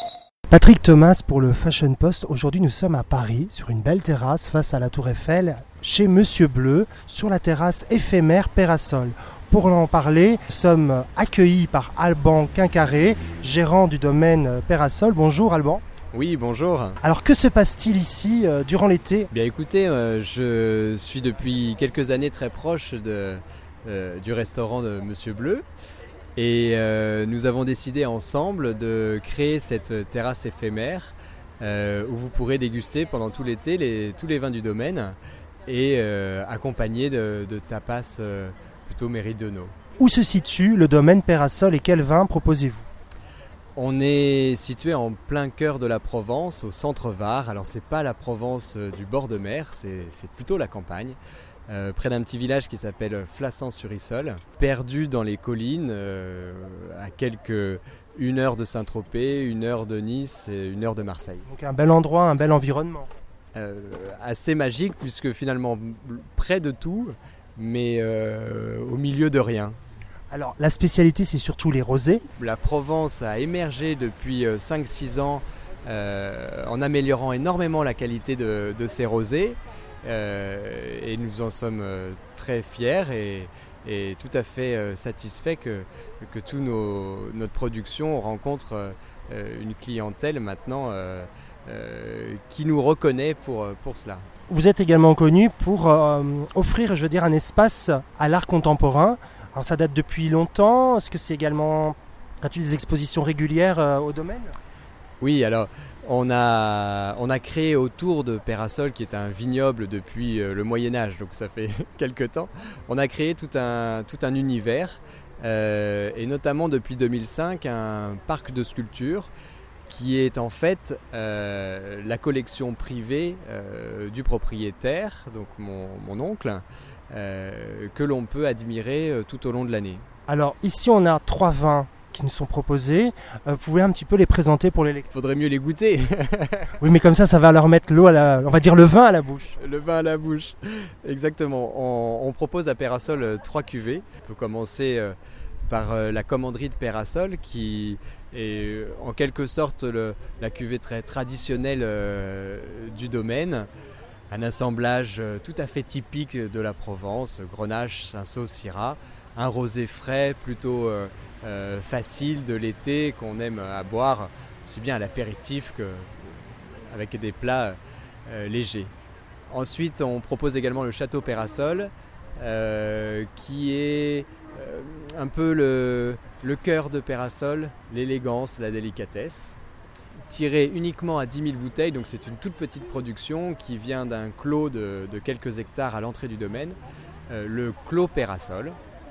Patrick Thomas pour le Fashion Post. Aujourd'hui, nous sommes à Paris, sur une belle terrasse face à la Tour Eiffel, chez Monsieur Bleu, sur la terrasse éphémère Pérasol. Pour en parler, nous sommes accueillis par Alban Quincaré, gérant du domaine Pérasol. Bonjour Alban. Oui, bonjour. Alors que se passe-t-il ici euh, durant l'été? Bien écoutez, euh, je suis depuis quelques années très proche de, du restaurant de Monsieur Bleu. Et euh, nous avons décidé ensemble de créer cette terrasse éphémère euh, où vous pourrez déguster pendant tout l'été les- tous les vins du domaine et euh, accompagné de, de tapas euh, plutôt méridionaux. Où se situe le domaine Pérasol et quel vin proposez-vous? On est situé en plein cœur de la Provence, au centre Var. Alors c'est pas la Provence euh, du bord de mer, c'est plutôt la campagne, euh, près d'un petit village qui s'appelle Flassan-sur-Issol, perdu dans les collines, euh, à quelques une heure de Saint-Tropez, une heure de Nice et une heure de Marseille. Donc un bel endroit, un bel environnement. Euh, assez magique puisque finalement près de tout, mais au milieu de rien. Alors la spécialité c'est surtout les rosés. La Provence a émergé depuis euh, 5-6 ans en améliorant énormément la qualité de, de ses rosés et nous en sommes euh, très fiers et, tout à fait euh, satisfaits que, que toute notre production rencontre euh, une clientèle maintenant euh, euh, qui nous reconnaît pour, pour cela. Vous êtes également connu pour euh, offrir, je veux dire, un espace à l'art contemporain. Alors ça date depuis longtemps. Est-ce que c'est également a-t-il des expositions régulières euh, au domaine? Oui, alors on a, on créé autour de Pérasol, qui est un vignoble depuis euh, le Moyen Âge, donc ça fait quelques temps, on a créé tout un, univers, euh, et notamment depuis 2005, un parc de sculptures qui est en fait euh, la collection privée du propriétaire, donc mon, mon oncle, que l'on peut admirer tout au long de l'année. Alors ici on a trois vins qui nous sont proposés. Euh, vous pouvez un petit peu les présenter pour les lecteurs. Faudrait mieux les goûter. Oui, mais comme ça, ça va leur mettre l'eau à la, on va dire le vin à la bouche. Le vin à la bouche. Exactement. On, on propose à Pérasol euh, trois cuvées. On peut commencer euh, par la commanderie de Pérasol qui est en quelque sorte le- la cuvée très traditionnelle du domaine. Un assemblage tout à fait typique de la Provence, Grenache, Cinsault, Syrah. Un rosé frais, plutôt facile de l'été qu'on aime à boire, aussi bien à l'apéritif que avec des plats euh, légers. Ensuite, on propose également le château Pérasol, euh, qui est euh, un peu le, cœur de Pérasol, l'élégance, la délicatesse. Tiré uniquement à 10 000 bouteilles, donc c'est une toute petite production qui vient d'un clos de, quelques hectares à l'entrée du domaine, euh, le clos Pérasol,